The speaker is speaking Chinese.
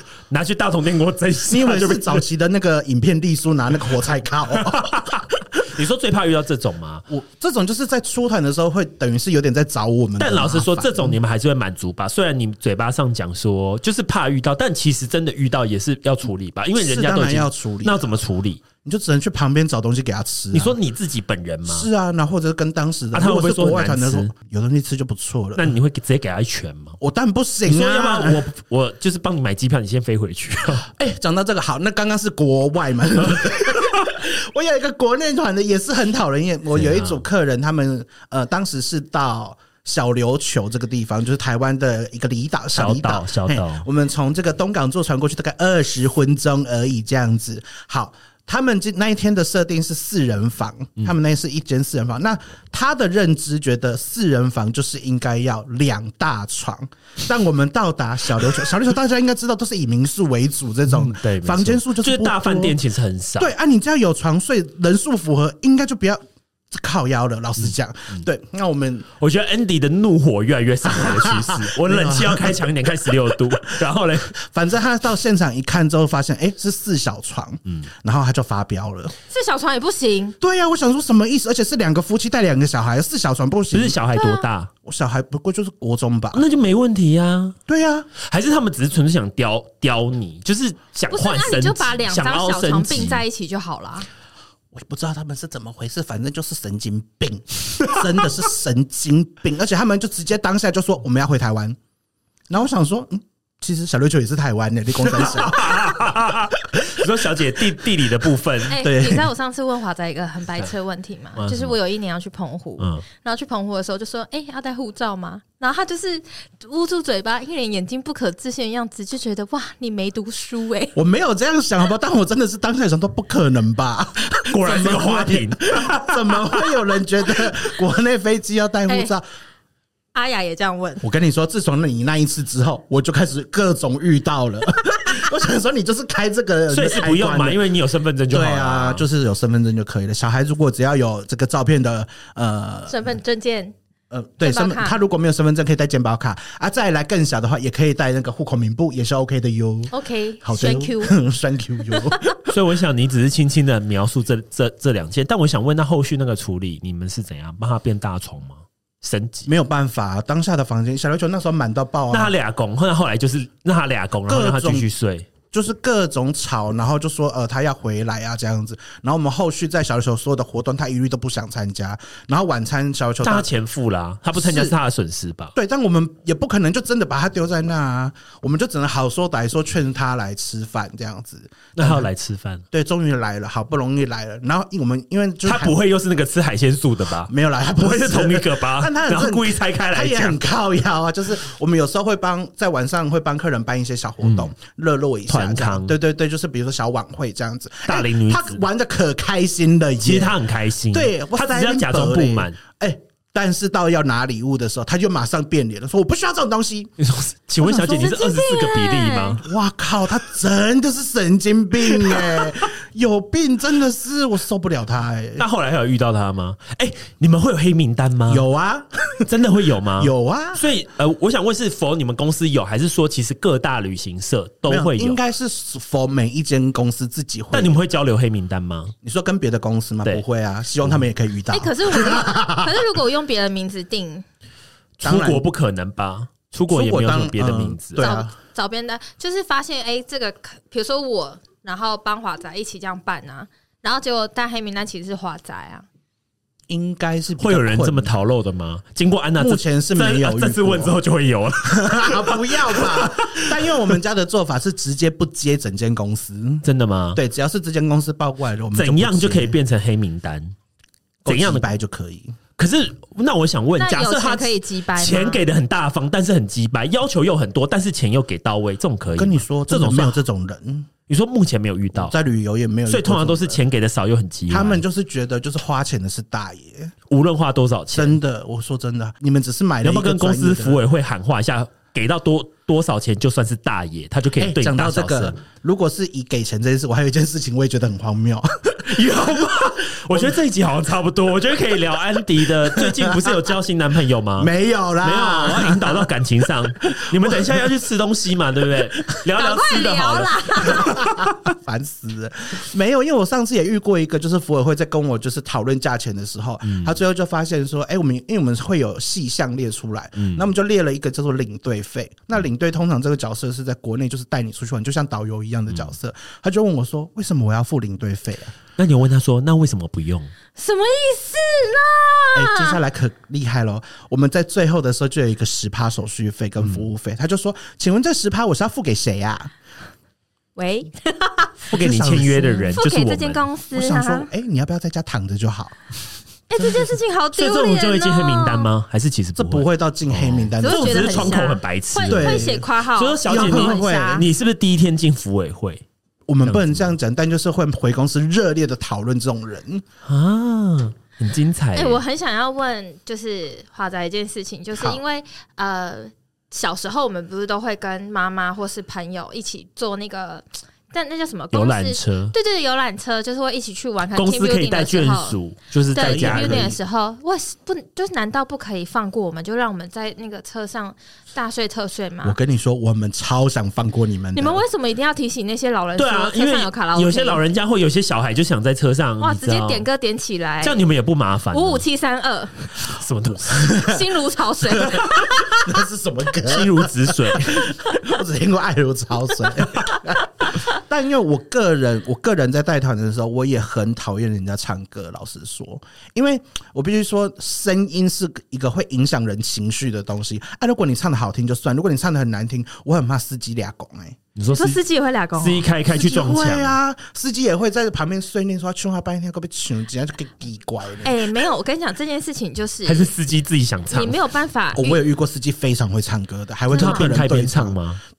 拿去大同电锅蒸一下你以为就被是早期的那个影片丽叔拿那个火柴烤？ 你说最怕遇到这种吗？我这种就是在出团的时候会等于是有点在找我们的麻但烦。老实说，这种你们还是会满足吧？虽然你嘴巴上讲说就是怕遇到，但其实真的遇到也是要处理吧，因为人是家当都已然经要处理啊那要怎么处理？你就只能去旁边找东西给他吃啊、你说你自己本人吗？是啊，然后或者是跟当时的，啊他会如不果会是说国外团很的难时候吃，有东西吃就不错了。那你会直接给他一拳吗？我当然不你行说要不啊！要我我就是帮你买机票，你先飞回 去。哎，讲、到这个好，那刚刚是国 外嘛，对不对我有一个国内团的也是很讨人厌。我有一组客人，他啊们呃当时是到小琉球这个地方，就是台湾的一个离岛小离岛岛小岛嘿我们从这个东港坐船过去大概二十分钟而已，这样子。好。他们今那一天的设定是四人房，他们那是一间四人房。那他的认知觉得四人房就是应该要两大床，但我们到达小琉球，小琉球大家应该知道都是以民宿为主这种，嗯对，没错房间数就是是不大饭多店其实很少。对啊，你只要有床睡，人数符合，应该就不要靠腰了。老实讲，嗯对，那我们我觉得 Andy 的怒火越来越上来的趋 啊势。我冷气要开强一点，开十六度。然后嘞，反正他到现场一看之后，发现哎、诶是四小床，嗯，然后他就发飙了。这小床也不行，对呀、我想说什么意思？而且是两个夫妻带两个小孩，四小床不嗯只是行。小孩多大，我小孩不过就是国中吧？那就没问题啊。对呀、还是他们只是纯粹想刁刁你，就是想不是？换那升你级就把，两想张要小床升并级。在一起就好了。啊我不知道他们是怎么回事，反正就是神经病， 真的是神经病。而且他们就直接当下就说我们要回台湾，然后我想说，嗯，其实小琉球也是台湾的、立功三 小。你说小姐地地理的部分，哎、对你知道我上次问华仔一个很白痴的问题吗？嗯就是我有一年要去澎湖，嗯，然后去澎湖的时候就说：“哎、要带护照吗？”然后他就是捂住嘴巴，一脸眼睛不可置信的样子，就觉得哇，你没读书哎、我没有这样想，好不好？但我真的是当下想说，不可能 吧？ 果然是个花 瓶。怎么会有人觉得国内飞机要带护照？阿雅也这样问，我跟你说，自从你那一次之后，我就开始各种遇到了。 我想说，你就是开这个 所以是不用嘛，因为。为你有身份证就好对了。啊，就是有身份证就可以了。小孩如果只要有这个照片的，呃身份证件呃，对，健身保份卡他如果没有身份证，可以带健保卡啊。再来更小的话，也可以带那个户口名簿，也是 OK 的哟。 OK，好的哟，Thank you。 ，Thank you 哟。所以我想，你只是轻轻的描述这这这两件，但我想问，那后续那个处理，你们是怎样帮他变大床吗？升级？没有办法，当下的房间，小琉球那时候满到爆啊。那他俩拱，后来后来就是让他俩拱，然后让他继续睡。就是各种吵，然后就说呃他要回来啊这样子，然后我们后续在小琉球所有的活动他一律都不想参加，然后晚餐小琉球但大他钱付啦、他不参加是是他的损失吧？对，但我们也不可能就真的把他丢在那啊，我们就只能好说歹说劝他来吃饭这样子。那他要来吃饭，对，终于来了，好不容易来了，然后因我们因为就是他不会又是那个吃海鲜素的吧？没有啦，他不会是同一个吧？ 但他很然后正故意拆开他来也很讲，靠腰啊，就是我们有时候会帮在晚上会帮客人办一些小活动，热络一嗯下团这样。康对对对，就是比如说小晚会这样子。大龄女哎子他玩的可开心了耶，其实他很开心，对我他只是塞要林假装伯不嘞满。哎、但是到要拿礼物的时候，他就马上变脸了，说我不需要这种东西。你说，请问小姐，你是神二经十四个比例吗？哇靠，他真的是神经病哎、 有病真的是我受不了他哎、那后来还有遇到他吗？哎、你们会有黑名单吗？，有啊，真的会有吗？。 有啊，所以呃，我想问是否你们公司有，还是说其实各大旅行社都没有会应有？该是 for 每一间公司自己会但你。们会交流黑名单吗？你说跟别的公司吗？对不会啊，希望他们也可以遇到。哎、可是我，可是如果我用别的名字订，出当然国不可能吧？出国也出国没有什当么别的嗯名字。对找、啊找别人的，就是发现哎、这个可，比如说我然后帮华仔一起这样办啊。然后结果但黑名单其实是华仔啊，应该是比较会有人这么困逃漏的吗？经过安娜这目前是没有这这次遇过问之后就会有了。难啊， 不要 吧？但因为我们家的做法是直接不接整间公司，真的吗？对，只要是这间公司报过来的，我们怎样就就不接可以变成黑名单？够怎样的几百就可以？可是那我想问，那假有设他钱可以击败吗钱给的很大方，但是很鸡白，要求又很多，但是钱又给到位，这种可以吗？跟你说，这这种种没有算这种人，你说目前没有遇到，在旅游也没有遇过这种人，所以通常都是钱给的少又很鸡白。他们就是觉得就是花钱的是大爷，无论花多少钱，真的，我说真的，你们只是买你要了一不个要跟公司专业的服委会喊话一下，给到多多少钱就算是大爷，他就可以哎对讲你大到这小声。个，如果是以给钱这件事，我还有一件事情，我也觉得很荒谬。 有吗？我觉得这一集好像差不多，我觉得可以聊安迪的。最近不是有交新男朋友吗？没有啊啦，啊没有，啊我要引导到感情上。你们等一下要去吃东西嘛，对不对？聊赶聊快吃的好了。聊啦！烦死了！没有，因为我上次也遇过一个，就是服委会在跟我就是讨论价钱的时候，嗯他最后就发现说，哎、我们因为我们会有细项列出来，嗯那我们就列了一个叫做领队费。那领队通常这个角色是在国内就是带你出去玩，就像导游一样的角嗯色。他就问我说，为什么我要付领队费啊？那你有问他说，那为什么不用？什么意思哎、啦？接下来可厉害喽！我们在最后的时候就有一个十趴手续费跟服务费，嗯他就说：“请问这十趴我是要付给谁呀、啊喂，不给你签约的人付哎就是给我这间们。公？”司我想啊说，！哎、你要不要在家躺着就好？哎，这件事情好所以丢这脸哦。种就会进黑名单吗？还是其实这不会？会到进黑名单，只这种会啊觉得只是窗口瞎很白痴会啊对会写括号，所以说小姐窗口你很会瞎你是不是第一天进服委会我们不能这样讲，但就是会回公司热烈的讨论这种人。啊？很精彩哎、欸、我很想要问，就是华仔一件事情，就是好因为呃，小时候我们不是都会跟妈妈或是朋友一起坐那个，但那叫什么游公览司？车，对对，游览车就是会一起去玩，能公司 team 可以 building 带的时眷候属，就是对在 team 家 building 里的。时候，我是不就是难道不可以放过我们，就让我们在那个车上大睡特睡啊我吗？跟你说，我们超想放过你们的。你们 为什么一定要提醒那些老人对说啊，因车为上有卡拉 OK？有些老人家或有些小孩就想在车上，哇，你知直接道点，歌点起来这，样你们也不麻烦啊。五五七三 二，什么东西，心如潮水。那是什么歌？心如止水。我只听过《爱如潮 水》，但因为我个人，我个人在带团的时候，我也很讨厌人家唱歌。老实说，因为我必须说，声音是一个会影响人情绪的东西。啊，如果你唱的好听就算，如果你唱的很难听，我很怕司机俩拱哎。你说 你说司司机也会俩公哦司？一开开去撞司机会墙，啊！司机也会在旁边碎念说：“去他半天，会被抢，人家就给逼乖了。哎、没有，我跟你讲这件事情就是，还是司机自己想唱你？没有办法哦预，我有遇过司机非常会唱歌的，还会嗯他跟客边人开对边唱？吗？